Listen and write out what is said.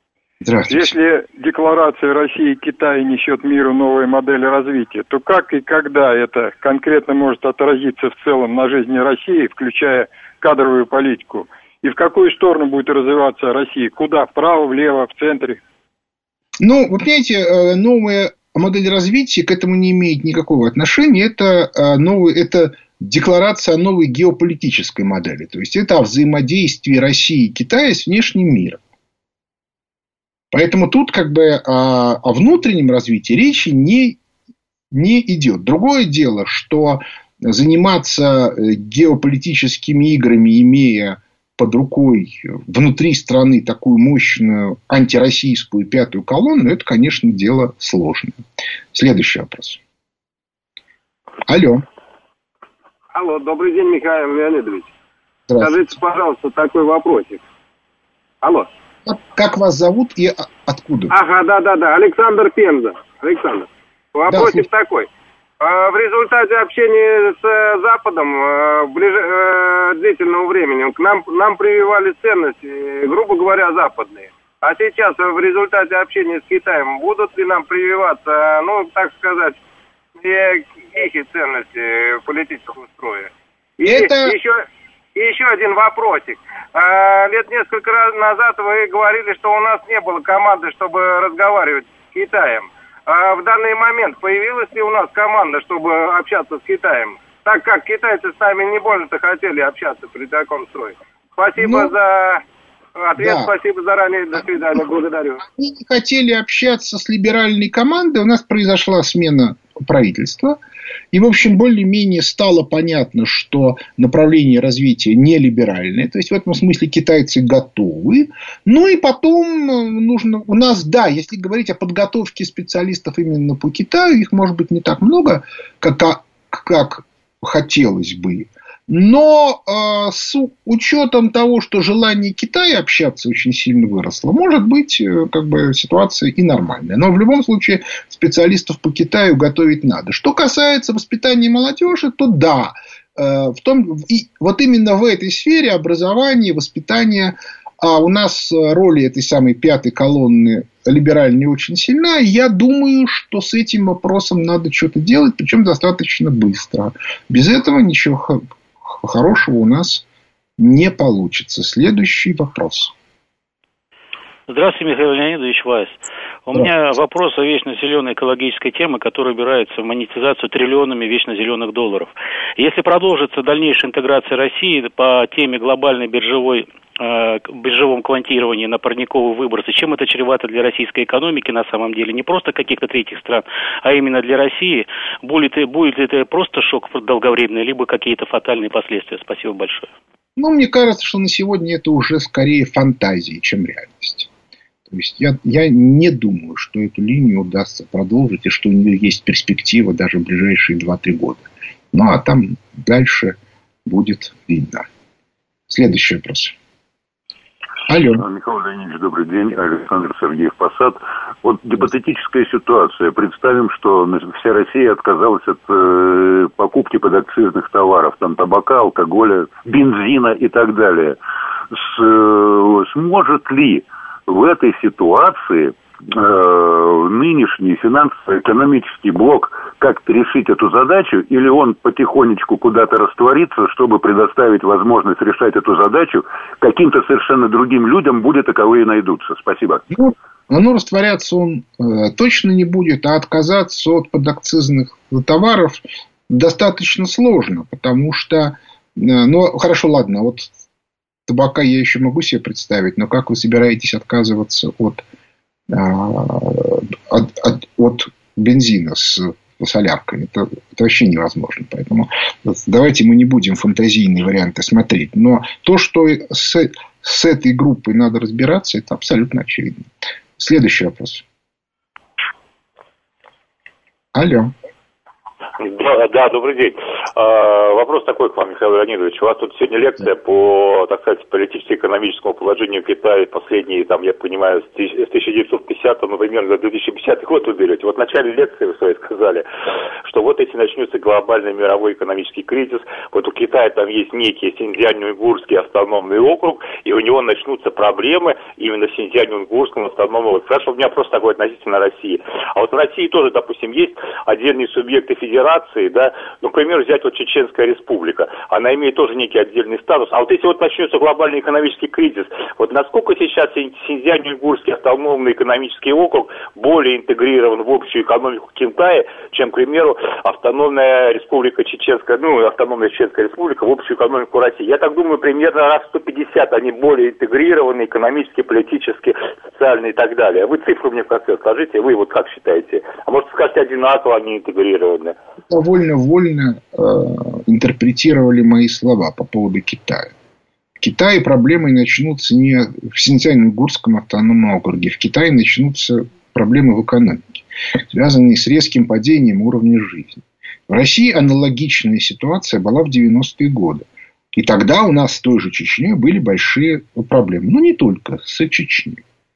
Здравствуйте. Если декларация России и Китая несет миру новые модели развития, то как и когда это конкретно может отразиться в целом на жизни России, включая кадровую политику? И в какую сторону будет развиваться Россия? Куда? Вправо, влево, в центре? Ну, вы понимаете, э, новая модель развития к этому не имеет никакого отношения. Это, э, новый, это декларация о новой геополитической модели. То есть, это о взаимодействии России и Китая с внешним миром. Поэтому тут как бы о, о внутреннем развитии речи не, не идет. Другое дело, что заниматься э, геополитическими играми, имея под рукой внутри страны такую мощную антироссийскую пятую колонну, это, конечно, дело сложное. Следующий вопрос. Алло. Алло, добрый день, Михаил Леонидович. Скажите, пожалуйста, такой вопросик. Алло. Как вас зовут и откуда? Ага, да-да-да, Александр Пенза. Александр. Вопросик да, такой. А, в результате общения с э, Западом э, ближ... Э, длительного времени к нам, нам прививали ценности, грубо говоря, западные. А сейчас в результате общения с Китаем будут ли нам прививаться, ну, так сказать, их ценности политического строя. И это... еще, и еще один вопросик. А, лет несколько раз назад вы говорили, что у нас не было команды, чтобы разговаривать с Китаем. А в данный момент появилась ли у нас команда, чтобы общаться с Китаем? Так как китайцы с нами не больно-то хотели общаться при таком строе. Спасибо ну... за Ответ да. спасибо заранее. До свидания. Благодарю. Они не хотели общаться с либеральной командой. У нас произошла смена правительства. И, в общем, более-менее стало понятно, что направление развития не либеральное. То есть, в этом смысле китайцы готовы. Ну, и потом э, нужно... У нас, да, если говорить о подготовке специалистов именно по Китаю, их может быть не так много, как, как хотелось бы. Но э, с учетом того, что желание Китая общаться очень сильно выросло, может быть, э, как бы ситуация и нормальная. Но в любом случае специалистов по Китаю готовить надо. Что касается воспитания молодежи, то да, э, в том, и вот именно в этой сфере образования, воспитания а у нас роль этой самой пятой колонны либеральной очень сильна. Я думаю, что с этим вопросом надо что-то делать, причем достаточно быстро. Без этого ничего хорошего у нас не получится. Следующий вопрос. Здравствуйте, Михаил Леонидович Вайс. У меня вопрос о вечно зеленой экологической теме, которая убирается в монетизацию триллионами вечно зеленых долларов. Если продолжится дальнейшая интеграция России по теме глобальной биржевой э, биржевом квантировании на парниковые выбросы, чем это чревато для российской экономики на самом деле, не просто каких-то третьих стран, а именно для России, будет, будет это просто шок долговременный, либо какие-то фатальные последствия? Спасибо большое. Ну, мне кажется, что на сегодня это уже скорее фантазии, чем реальность. То есть я, я не думаю, что эту линию удастся продолжить, и что у нее есть перспектива даже в ближайшие 2-3 года. Ну а там дальше будет видно. Следующий вопрос. Алло. Михаил Леонидович, добрый день. Александр Сергеев Посад. Вот гипотетическая ситуация. Представим, что вся Россия отказалась от э, покупки подакцизных товаров. Там табака, алкоголя, бензина и так далее. С, э, сможет ли в этой ситуации э, нынешний финансово-экономический блок как-то решить эту задачу, или он потихонечку куда-то растворится, чтобы предоставить возможность решать эту задачу каким-то совершенно другим людям, будет таковые найдутся. Спасибо. Ну, оно растворяться он э, точно не будет, а отказаться от подакцизных товаров достаточно сложно, потому что, э, ну, хорошо, ладно, вот табака я еще могу себе представить, но как вы собираетесь отказываться от, а, от, от, от бензина с соляркой? Это, это вообще невозможно. Поэтому давайте мы не будем фантазийные варианты смотреть. Но то, что с, с этой группой надо разбираться, это абсолютно очевидно. Следующий вопрос. Алло. Да, да, добрый день. А, вопрос такой к вам, Михаил Леонидович. У вас тут сегодня лекция по, так сказать, политическо-экономическому положению Китая последние, там, я понимаю, с 1950, например, до 2050 год вы берете. Вот в начале лекции вы своей сказали, что вот если начнется глобальный мировой экономический кризис, вот у Китая там есть некий Синьцзянь-Уйгурский автономный округ, и у него начнутся проблемы именно в Синьцзянь-Уйгурском автономном округе. Хорошо, у меня просто такое относительно России. А вот в России тоже, допустим, есть отдельные субъекты федерации, да, ну, к примеру, взять вот Чеченская республика, она имеет тоже некий отдельный статус. А вот если вот начнется глобальный экономический кризис, вот насколько сейчас Синьцзянь-Уйгурский автономный экономический округ более интегрирован в общую экономику Китая, чем, к примеру, автономная республика Чеченская, ну, автономная Чеченская республика в общую экономику России. Я так думаю, примерно раз 150 они более интегрированы экономически, политически, социально и так далее. Вы цифру мне в конце скажите, вы вот как считаете? А может скажете, одинаково они интегрированы? Довольно вольно э, интерпретировали мои слова по поводу Китая. В Китае проблемы начнутся не в Синьцзянь-Уйгурском автономном округе. В Китае начнутся проблемы в экономике, связанные с резким падением уровня жизни. В России аналогичная ситуация была в 90-е годы. И тогда у нас с той же Чечней были большие проблемы. Но не только с Чечней.